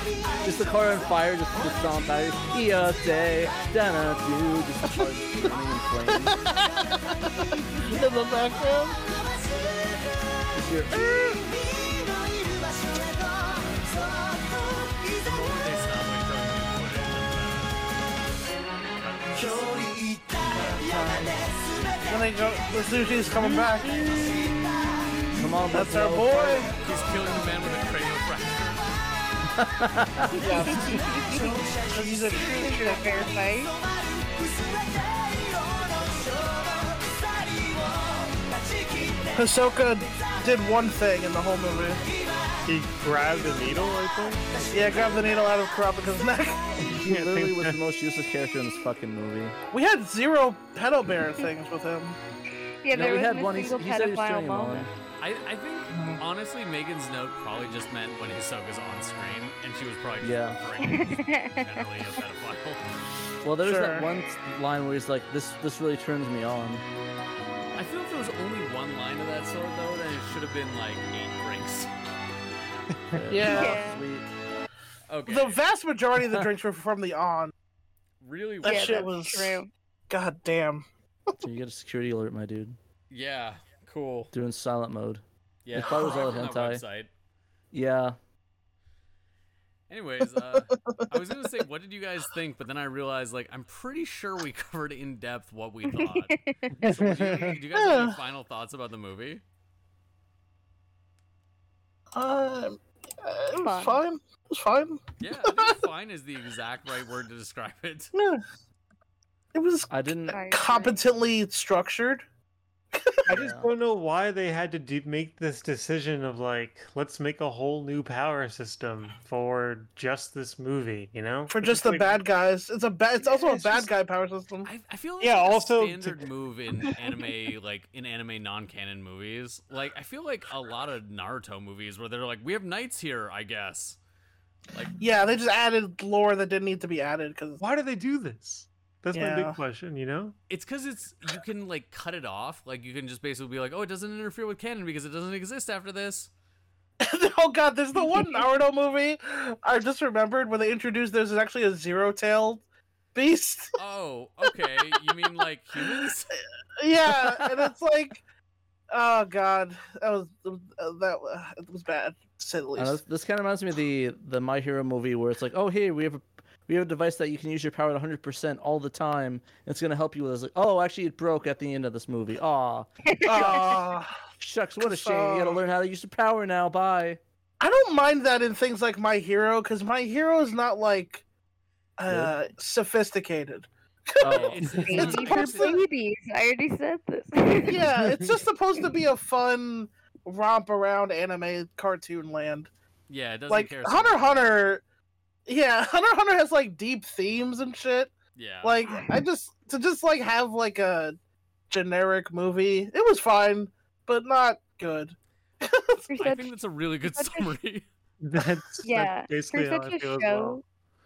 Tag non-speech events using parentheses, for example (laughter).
Just the car on fire, just the song by ESA, Dana, dude, just the car burning in (laughs) flames. In the background. Just hear, It's not like throwing new footage. When they go, the sushi's coming back. Come on, That's let's our go. boy. He's killing the man with a cranial fracture. Yeah. He's a true This is a fair fight. Hisoka did one thing in the whole movie. He grabbed a needle, I Yeah, grabbed the needle out of (laughs) Kurapika's neck. think. He literally was the most useless character in this fucking movie. We had zero pedo bear things with him. Yeah, no, there we wasn't had a one. He, he single said he was pedophile turning him moment. on. I, I think, honestly, Megan's note probably just meant when Hisoka's on screen, and she was probably just Yeah. referring to generally a pedophile. (laughs) Well, there's Sure. that one s- line where he's like, "This, this really turns me (laughs) on." I feel like there was only one line of that sort, though, and it should have been like eight drinks. (laughs) Yeah. Yeah. "Oh, Sweet. Okay. The vast majority of the drinks were from the on. really That yeah, weird. shit that's was- true. (laughs) God damn. So you get a security alert, my dude. Yeah, cool. Doing silent mode. Yeah, (laughs) If I was all from that hentai. website. Yeah. Anyways, uh, I was gonna say, what did you guys think? But then I realized, like, I'm pretty sure we (laughs) covered in depth what we (laughs) thought. so would you, do you guys have any final thoughts about the movie? Uh, it was fine. It was fine. Yeah, I (laughs) think fine is the exact right word to describe it. Yeah. It was I didn't competently structured. I just don't know why they had to do, make this decision of like, let's make a whole new power system for just this movie, you know? For just the bad guys. It's a bad. It's also a bad guy power system. I, I feel like Yeah, it's a also- standard move in anime, like in anime non-canon movies. Like I feel like a lot of Naruto movies where they're like, we have knights here, I guess. Yeah, they just added lore that didn't need to be added because why do they do this? That's my Yeah. big question, you know? It's because it's you can like cut it off. Like you can just basically be like, oh, it doesn't interfere with canon because it doesn't exist after this. (laughs) oh god, there's the one Naruto movie I just remembered when they introduced there's actually a zero-tailed beast. (laughs) Oh, okay. You mean like humans? yeah, and it's like, oh god, that was uh, that it was bad. to Say the I know, least. this- this kind of reminds me of the the My Hero movie where it's like, oh hey, we have a we have a device that you can use your power at 100% all the time. and It's gonna help you with this. Like, oh, actually, it broke at the end of this movie. Aw, Aw. shucks, what a shame. You gotta learn how to use the power now. Bye. I don't mind that in things like My Hero because My Hero is not like uh, sophisticated. Babies are babies. I already said this. (laughs) yeah, it's just supposed to be a fun romp around anime cartoon land. Yeah, it doesn't like care. so Hunter much. Hunter, yeah, (laughs) Hunter x Hunter has like deep themes and shit. Yeah. Like I just to just like have like a generic movie. It was fine, but not good. I think that's a really good summary. (laughs) (laughs) That's yeah, basically for how such I a feel show, as well.